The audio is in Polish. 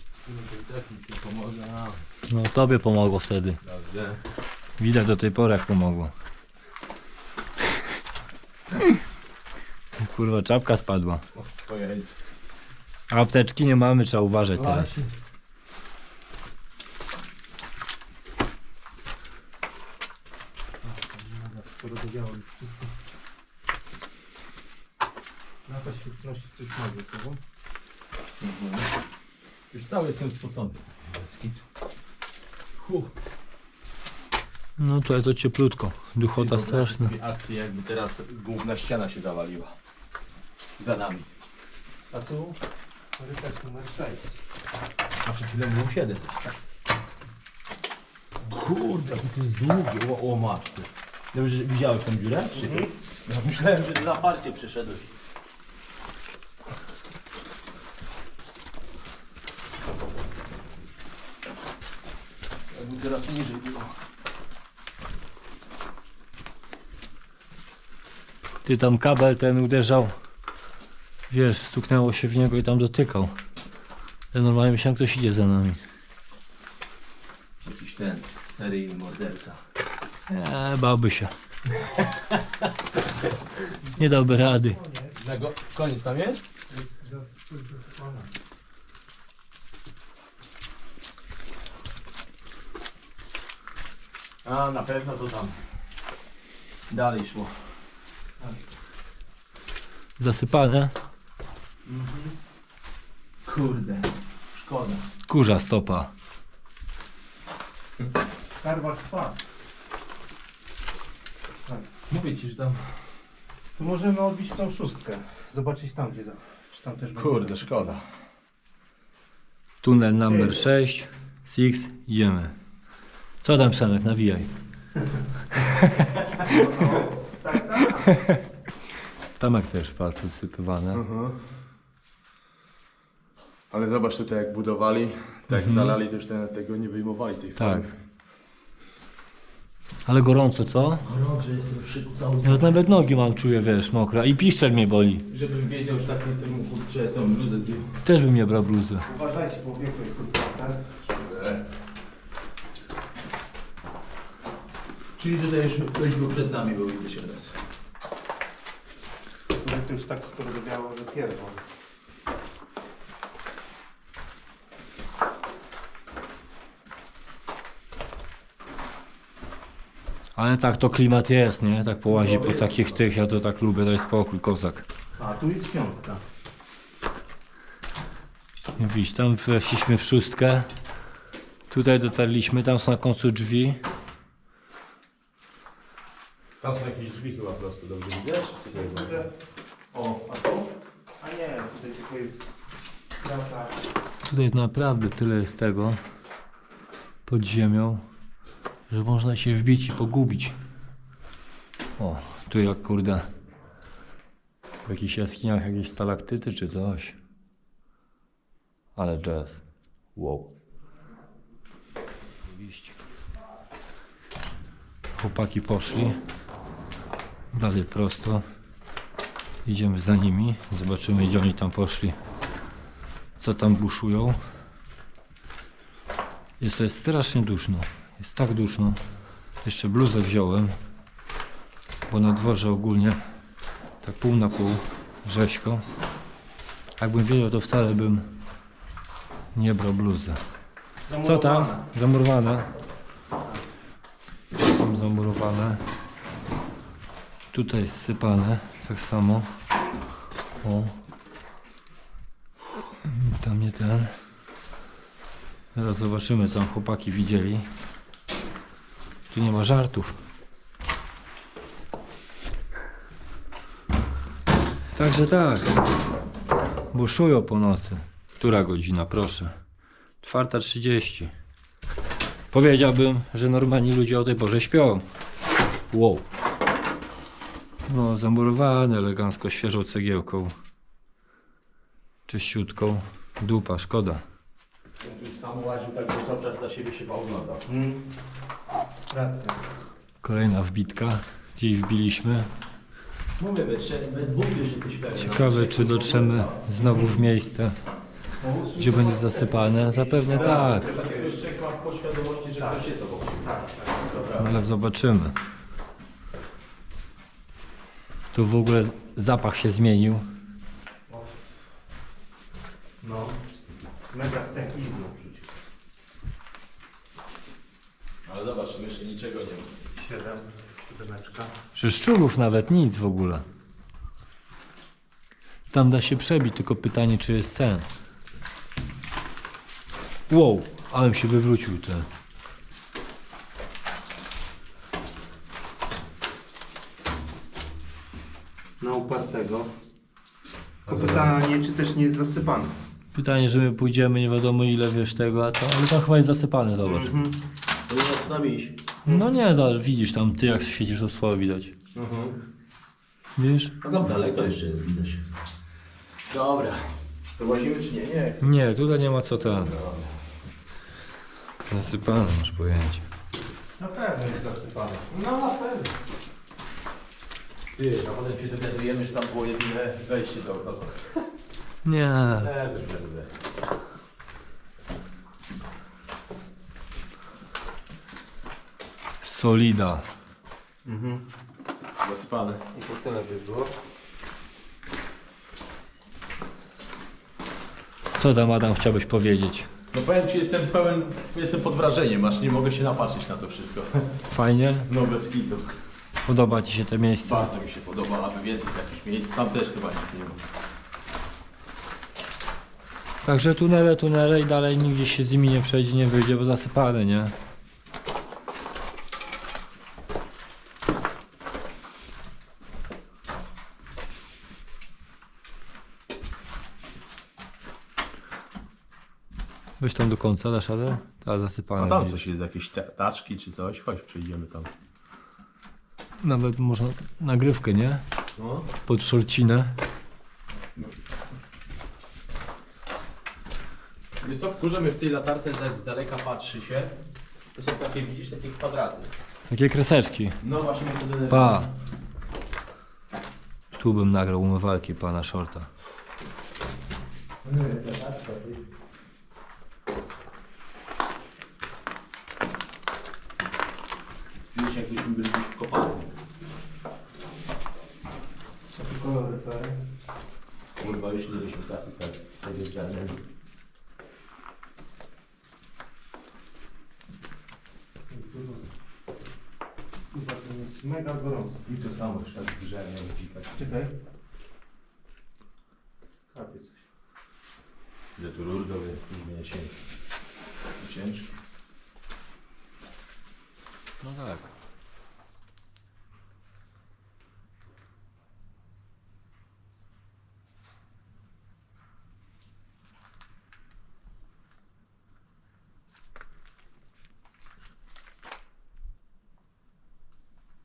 Tak No tobie pomogło wtedy. dobrze. Widać do tej pory jak pomogło. Kurwa, czapka spadła. Ojej. A apteczki nie mamy, trzeba uważać teraz. Właśnie. Już wszystko. Na to świetności coś ma ze sobą. Już cały jestem spocony. Huh. No tutaj to cieplutko. Duchota Wyobraźcie straszna. sobie akcję jakby teraz główna ściana się zawaliła. Za nami. A tu rycerz numer 6. A przed chwilą był 7. Kurde, to jest długie. O, o matko. Dobrze, że widziałeś tą dziurę? Czy ty? Ja myślałem, że na farcie przeszedłeś. Jakby coraz niżej było. Ty tam kabel ten uderzał. Wiesz, stuknęło się w niego i tam dotykał. Ja normalnie myślałem, ktoś idzie za nami. Jakiś ten seryjny morderca. Eee, bałby się. Nie dałby rady. Na go... Koniec tam jest? A, na pewno to tam. Dalej szło. Zasypane. Kurde, szkoda. Kurza stopa. Karwar trwa. Mówię ci, że tam... Tu możemy odbić tą szóstkę. Zobaczyć tam gdzie to. Czy tam też będzie. Kurde, szkoda. Tunel number 6. Six. Idziemy. Co tam Przemek, nawijaj. Tomek też padł podsypywane. Ale zobacz tutaj jak budowali, tak jak zalali, to już te, tego nie wyjmowali tej Tak. farby. Ale gorąco, co? Gorąco jest w szyku cały Ja nawet nogi mam, czuję, wiesz, mokre. I piszczel mnie boli. Żebym wiedział, że tak jestem kurczę, tą bluzę zdjął. Też bym nie brał bluzy. Uważajcie, bo wieku jest tutaj, tak? Czyli tutaj już ktoś był przed nami, był widzę się teraz. To już tak skoro biało, że pierdol. Ale tak, to klimat jest, nie? Tak połazi po takich tych, ja to tak lubię, daj spokój, kozak. A, tu jest piątka. Nie Widzisz, tam weszliśmy w szóstkę. Tutaj dotarliśmy, tam są na końcu drzwi. Tam są jakieś drzwi chyba prosto, dobrze widzę? Czy co to jest? Kurde. O, a tu? A nie, tutaj tylko jest. Tutaj naprawdę tyle jest tego pod ziemią, że można się wbić i pogubić. O, tu jak kurde w jakichś jaskiniach jakieś stalaktyty czy coś. Ale jazz. Wow. Chłopaki poszli. Dalej prosto. Idziemy za nimi. Zobaczymy gdzie oni tam poszli co tam buszują. Jest to jest strasznie duszno. Jest tak duszno. Jeszcze bluzę wziąłem, bo na dworze ogólnie tak pół na pół, rzeźko. Jakbym wiedział, to wcale bym nie brał bluzy. Co tam? Zamurowane. Tam zamurowane. Tutaj sypane, tak samo. O. Nic tam nie ten. Teraz zobaczymy, co tam chłopaki widzieli. Tu nie ma żartów. Także tak. Buszują po nocy. Która godzina, proszę? Czwarta trzydzieści. Powiedziałbym, że normalni ludzie o tej porze śpią. Wow. No, zamurowane elegancko świeżą cegiełką. Czyściutką. Dupa, szkoda. Sam łaził tak, że cały czas dla siebie się oglądał. Mm. Racja. Kolejna wbitka. gdzieś wbiliśmy. Mówię, we, trzech, we dwóch już jesteś pewien. Ciekawe, czy dotrzemy znowu w miejsce, gdzie będzie zasypane. Zapewne tak, Jakiegoś trzech masz poświadomości, że ktoś jest obok. Dobra. ale zobaczymy. Tu w ogóle zapach się zmienił. No. Mega stęchlizną przecież. Ale zobacz, jeszcze niczego nie ma. Siedem. Siódemeczka. Szczurów nawet nic w ogóle. Tam da się przebić, tylko pytanie, czy jest sens. Wow, ale się wywrócił ten. Na upartego. Tylko pytanie, czy też nie jest zasypany. Pytanie, że my pójdziemy, nie wiadomo ile wiesz tego, a to, ale tam chyba jest zasypane, zobacz. Mhm. To nie ma co tam iść. No nie, zobacz, widzisz tam, ty jak świecisz, to słabo widać. Mhm. Widzisz? A tam daleko jeszcze jest widać. Dobra. To łazimy czy nie? Nie. Nie, tutaj nie ma co ten. Zasypane, masz pojęcie. Na pewno jest zasypany. No na pewno. Ty, a potem się dowiadujemy, że tam było jedyne wejście do otoku. Nie. Też będę. Solida. Mhm. Zasypane. I to tyle by było. Co tam Adam chciałbyś powiedzieć? No powiem ci, jestem pełen, jestem pod wrażeniem, aż nie mogę się napatrzeć na to wszystko. Fajnie? No bez kitu. Podoba Ci się te miejsce? Bardzo mi się podoba, aby więcej takich miejsc. Tam też chyba nic nie ma. Także tunele, tunele i dalej nigdzie się z nimi nie przejdzie, nie wyjdzie, bo zasypane, nie? Weź tam do końca, dasz radę? Ta zasypane. A tam widzisz. coś jest, jakieś te- taczki czy coś. Chodź, przejdziemy tam. Nawet można nagrywkę, nie? No. Pod szorcinę. Wiesz co, wkurzymy w tej latarce, jak z daleka patrzy się. To są takie, widzisz, takie kwadraty. Takie kreseczki. No właśnie mnie to denerwuje. Pa! Tu bym nagrał umywalki pana Shorta. Widzisz, jakbyśmy byli gdzieś w kopalni. Fajne. Kurwa, już ile byśmy kasy stali z tego zgarnięli. Chyba to jest mega gorąco. I to samo już tak zgrzałem, jak dzikać. Czekaj. Kapie coś. Że tu rurdowy, mnie się ciężki. No tak.